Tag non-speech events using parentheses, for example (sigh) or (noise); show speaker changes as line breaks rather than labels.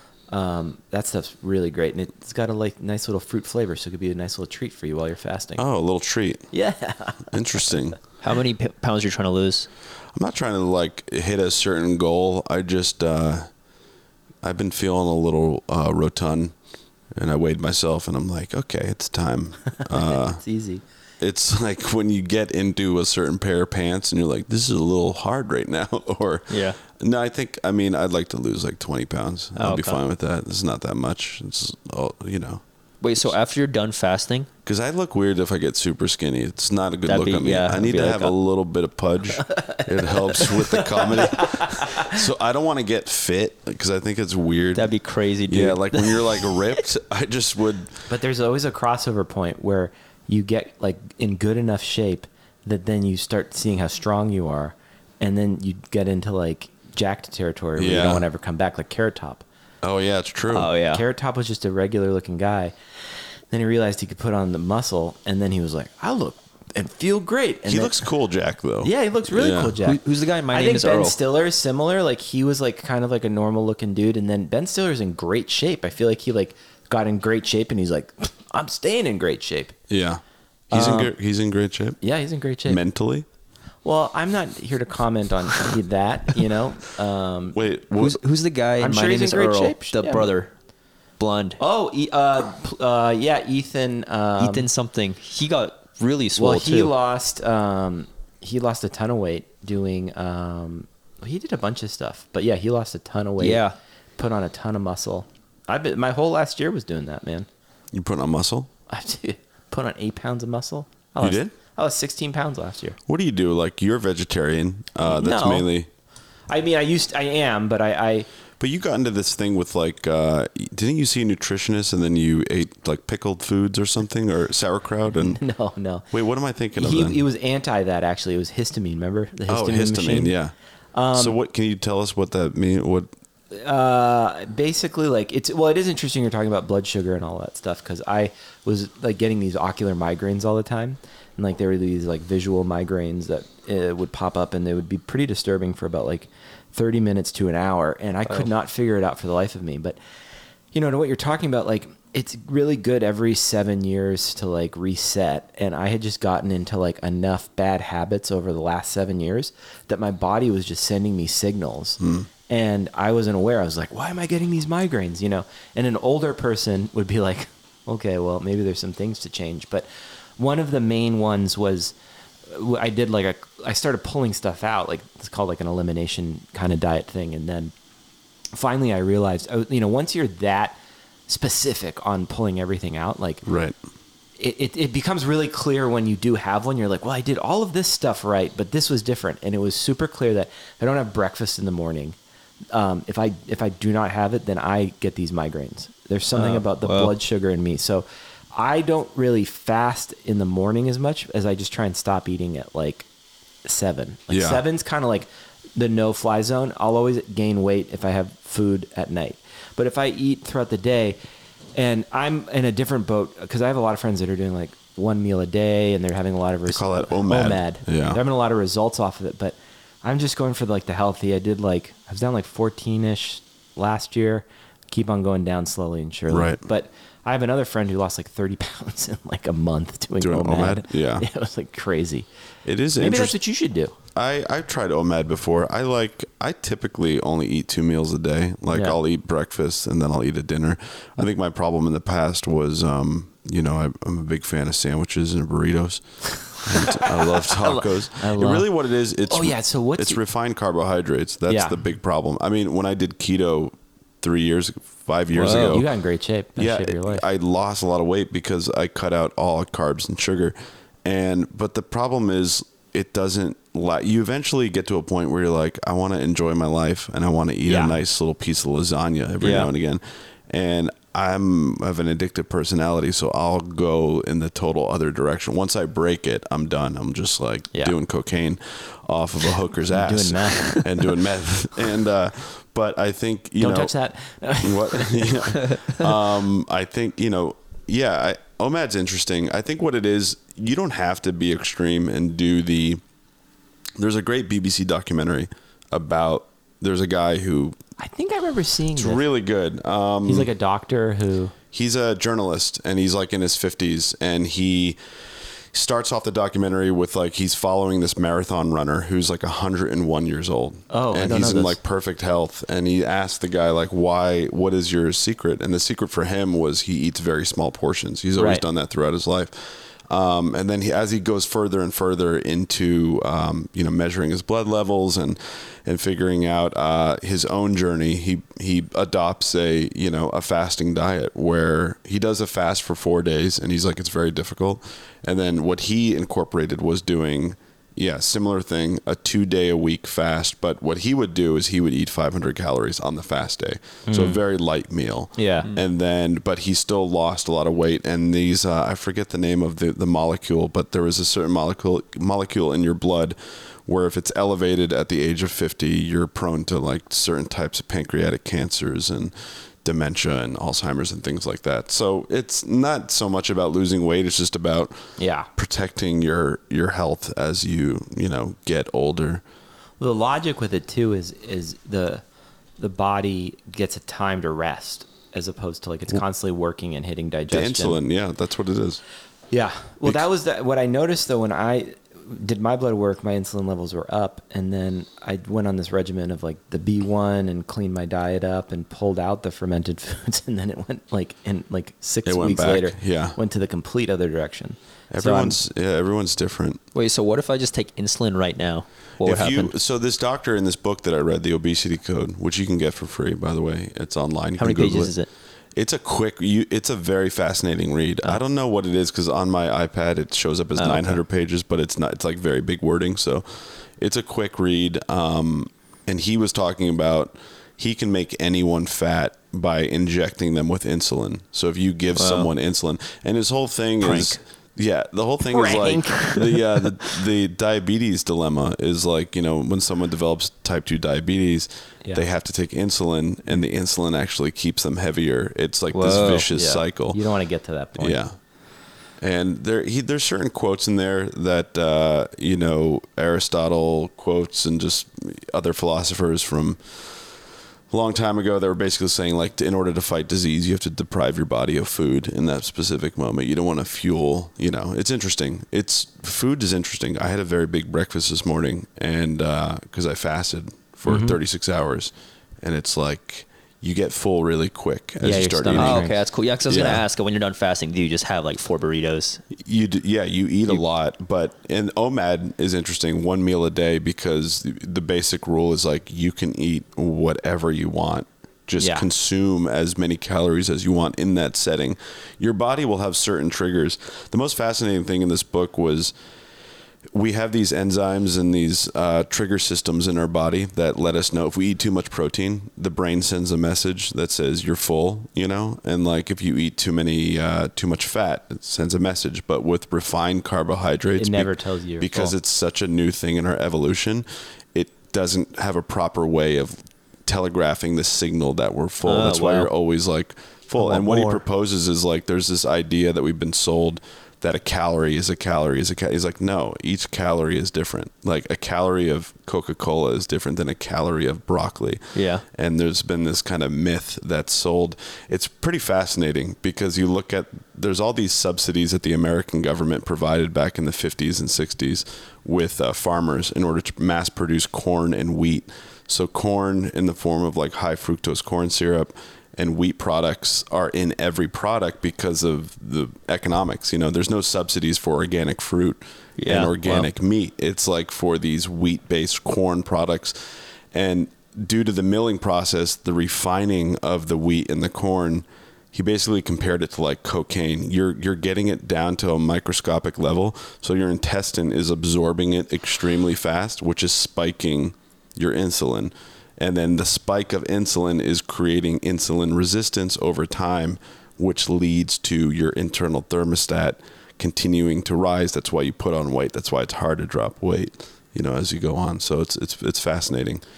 um, that stuff's really great, and it's got a like nice little fruit flavor, so it could be a nice little treat for you while you're fasting.
Oh, a little treat.
Yeah,
Interesting.
How many p- pounds you're trying to lose?
I'm not trying to like hit a certain goal. I just uh I've been feeling a little uh rotund and I weighed myself and I'm like, okay, it's
(laughs)
time. Uh
(laughs) it's easy.
it's like when you get into a certain pair of pants and you're like, this is a little hard right now (laughs) or
Yeah.
No, I think I mean I'd like to lose like 20 pounds. I'll be
okay.
fine with that. It's not that much. It's all, you know.
Wait, so after you're done fasting,
Because I look weird if I get super skinny. It's not a good
That'd
look
be-
on me.
yeah,
I
it'd
need
be
to
like
have a
a-
little bit of pudge.
(laughs)
it helps with the comedy. so I don't want to get fit because I think it's weird.
that'd be crazy, dude.
yeah, like when you're
(laughs)
like ripped, I just would.
But there's always a crossover point where you get like in good enough shape that then you start seeing how strong you are, and then you get into like jacked territory where you
Yeah.
don't want to ever come back, like Carrot Top.
Oh yeah, it's true.
oh yeah.
Carrot Top was just a regular looking guy. Then he realized he could put on the muscle, and then he was like, "I look and feel great." And
he
then-
looks cool, Jack. Though.
yeah, he looks really
Yeah.
cool, Jack.
Who- who's the guy in My
I
Name
think
is
Ben
Earl?
Stiller is similar. Like he was like kind of like a normal looking dude, and then Ben Stiller's in great shape. I feel like (laughs) he like got in great shape, and he's like, I'm staying in great shape.
Yeah. He's
Um,
in good, he's in great shape
Yeah, he's in great shape.
mentally.
Well, I'm not here to comment on that, you know. Um,
Wait, what,
Who's who's the guy? in
I'm
my
sure
name
he's in
is
great
Earl,
shape.
the
Yeah.
brother, blonde,
oh, E- uh, pl- uh, yeah, Ethan. Um,
Ethan something. He got really swole
Well, he
too.
lost. Um, he lost a ton of weight doing. Um, well, he did a bunch of stuff, but yeah, he lost a ton of weight.
Yeah.
put on a ton of muscle. I been my whole last year was doing that, man. (laughs)
you putting on muscle?
I put on eight pounds of muscle. I
You
lost,
did?
I lost sixteen pounds last year.
What do you do? Like you're vegetarian. Uh, that's
No.
mainly.
I mean, I used, I am, but I, I (laughs)
But you got into this thing with like, uh, didn't you see a nutritionist and then you ate like pickled foods or something or sauerkraut and.
(laughs) no, no.
Wait, what am I thinking of?
he,
then?
he was anti that actually. It was histamine. Remember the
oh, histamine.
machine? Um,
Yeah. so what can you tell us what that mean? What
uh, basically like it's well it is interesting you're talking about blood sugar and all that stuff because i was like getting these ocular migraines all the time and like there were these like visual migraines that uh, would pop up and they would be pretty disturbing for about like 30 minutes to an hour and i could not figure it out for the life of me but you know to what you're talking about like it's really good every seven years to like reset and i had just gotten into like enough bad habits over the last seven years that my body was just sending me signals and i wasn't aware i was like why am i getting these migraines you know and an older person would be like okay well maybe there's some things to change but one of the main ones was uh, i did like a i started pulling stuff out like it's called like an elimination kind of diet thing and then finally I realized, oh, you know, once you're that specific on pulling everything out, like
right?
it, it, it becomes really clear when you do have one. You're like, well, I did all of this stuff right, but this was different, and it was super clear that I don't have breakfast in the morning. Um, if I if I do not have it, then I get these migraines. There's something
Oh,
about the
wow.
blood sugar in me, so I don't really fast in the morning as much as I just try and stop eating at like seven. Like
Yeah.
seven's kind of like the no fly zone. I'll always gain weight if I have food at night. But if I eat throughout the day, and I'm in a different boat because I have a lot of friends that are doing like one meal a day and they're having a lot of results.
call that OMAD. Yeah.
They're having a lot of results off of it. But I'm just going for like the healthy. I did like, I was down like 14 ish last year. Keep on going down slowly and surely.
Right.
But I have another friend who lost like 30 (laughs) pounds in like a month doing,
Doing
OMAD.
OMAD? Yeah.
(laughs) It was like crazy.
It is
Maybe that's
interesting.
what you should do.
I I've tried OMAD before. I like I typically only eat two meals a day. Like
Yeah.
I'll eat breakfast and then I'll eat a dinner. I think my problem in the past was um you know I, I'm a big fan of sandwiches and burritos. And
(laughs)
I love tacos.
I
It
love-
really what it is. It's
Oh, yeah, so what's-
it's refined carbohydrates. That's
Yeah.
the big problem. I mean when I did keto three years five years
Whoa.
ago.
You got in great shape. Best shape of your life.
I lost a lot of weight because I cut out all carbs and sugar. And but the problem is it doesn't la you eventually get to a point where you're like, I want to enjoy my life and I want to eat
Yeah.
a nice little piece of lasagna every
Yeah.
now and again. And I'm I have an addictive personality, so I'll go in the total other direction. Once I break it, I'm done. I'm just like
Yeah.
doing cocaine off of a hooker's
(laughs)
ass
doing meth.
(laughs) and doing meth. And uh, but I think you
Don't
know,
touch that. (laughs)
what? (laughs) Yeah. um, I think you know. Yeah, I, OMAD's interesting. I think what it is, you don't have to be extreme and do the. There's a great BBC documentary about. There's a guy who
I think I remember seeing
it's
this.
really good. Um,
He's like a doctor who.
he's a journalist and he's like in his 50s and he starts off the documentary with like he's following this marathon runner who's like 101 years old
Oh, I
and
don't
he's
know
in
this.
like perfect health and he asked the guy like why what is your secret and the secret for him was he eats very small portions he's always
Right.
done that throughout his life um, and then he, as he goes further and further into um, you know measuring his blood levels and and figuring out uh, his own journey, he he adopts a you know a fasting diet where he does a fast for four days, and he's like it's very difficult. And then what he incorporated was doing. Yeah, similar thing, a two day a week fast. But what he would do is he would eat 500 calories on the fast day. So a very light meal
Yeah.
and then but he still lost a lot of weight and these uh, i forget the name of the, the molecule but there was a certain molecule molecule in your blood where if it's elevated at the age of 50 you're prone to like certain types of pancreatic cancers and dementia and alzheimer's and things like that so it's not so much about losing weight it's just about
Yeah.
protecting your your health as you you know get older
The logic with it too is is the the body gets a time to rest. as opposed to like it's constantly working and hitting digestion.
The insulin, yeah, that's what it is.
Yeah. Well, that was the, what I noticed though when I did my blood work, my insulin levels were up, and then I went on this regimen of like the B1 and cleaned my diet up and pulled out the fermented (laughs) foods, and then it went like in like six
It went
weeks
back,
later,
yeah.
went to the complete other direction. So I'm-
Everyone's yeah, everyone's different.
Wait, so what if I just take insulin right now? What would
if
happen?
you so this doctor in this book that I read, the obesity code, which you can get for free by the way, it's online. You
How
can
many
Google
pages is it?
It's a quick. You, it's a very fascinating read. I don't know what it is because on my iPad it shows up as
Oh. okay.
900 pages, but it's not. It's like very big wording, so it's a quick read. Um, and he was talking about he can make anyone fat by injecting them with insulin. So if you give someone insulin, and his whole thing is.
Prank.
Yeah, the whole thing is like the, uh, the the diabetes dilemma is like you know when someone develops type two diabetes,
Yeah.
they have to take insulin, and the insulin actually keeps them heavier. It's like
Whoa.
this vicious
yeah.
cycle.
You don't want to get to that point.
Yeah. And there, he, there's certain quotes in there that uh, you know Aristotle quotes and just other philosophers from a long time ago. They were basically saying like, in order to fight disease, you have to deprive your body of food in that specific moment. You don't want to fuel. You know, it's interesting. It's food is interesting. I had a very big breakfast this morning, and because I fasted for
Mm-hmm.
36 hours, and it's like you get full really quick as
Yeah,
you
your
start
stomach
eating
Oh,
Drink.
okay, that's cool. Yeah, 'cause I was
Yeah.
gonna ask, when you're done fasting, do you just have like four burritos?
you d yeah you eat a lot but and omad is interesting one meal a day because the, the basic rule is like you can eat whatever you want just
Yeah.
consume as many calories as you want in that setting your body will have certain triggers the most fascinating thing in this book was we have these enzymes and these uh, trigger systems in our body that let us know if we eat too much protein, the brain sends a message that says you're full, you know, and like if you eat too many, uh, too much fat, it sends a message. But with refined carbohydrates,
It never tells you you're
because
full.
it's such a new thing in our evolution. It doesn't have a proper way of telegraphing the signal that we're full.
Uh,
Oh,
That's why
wow.
you're always like full.
I
And what
want
he
more.
proposes is like there's this idea that we've been sold that a calorie is a calorie is a calorie. He's like, no, each calorie is different. Like a calorie of Coca Cola is different than a calorie of broccoli.
Yeah.
And there's been this kind of myth that's sold. It's pretty fascinating because you look at there's all these subsidies that the American government provided back in the 50s and 60s with uh, farmers in order to mass produce corn and wheat. So corn in the form of like high fructose corn syrup and wheat products are in every product because of the economics. You know, there's no subsidies for organic fruit
Yeah,
and
wow.
organic meat. It's like for these wheat based corn products. And due to the milling process, the refining of the wheat and the corn, he basically compared it to like cocaine. You're you're getting it down to a microscopic level, so your intestine is absorbing it extremely fast, which is spiking your insulin. And then the spike of insulin is creating insulin resistance over time, which leads to your internal thermostat continuing to rise. That's why you put on weight. That's why it's hard to drop weight, you know, as you go on. So it's it's it's fascinating.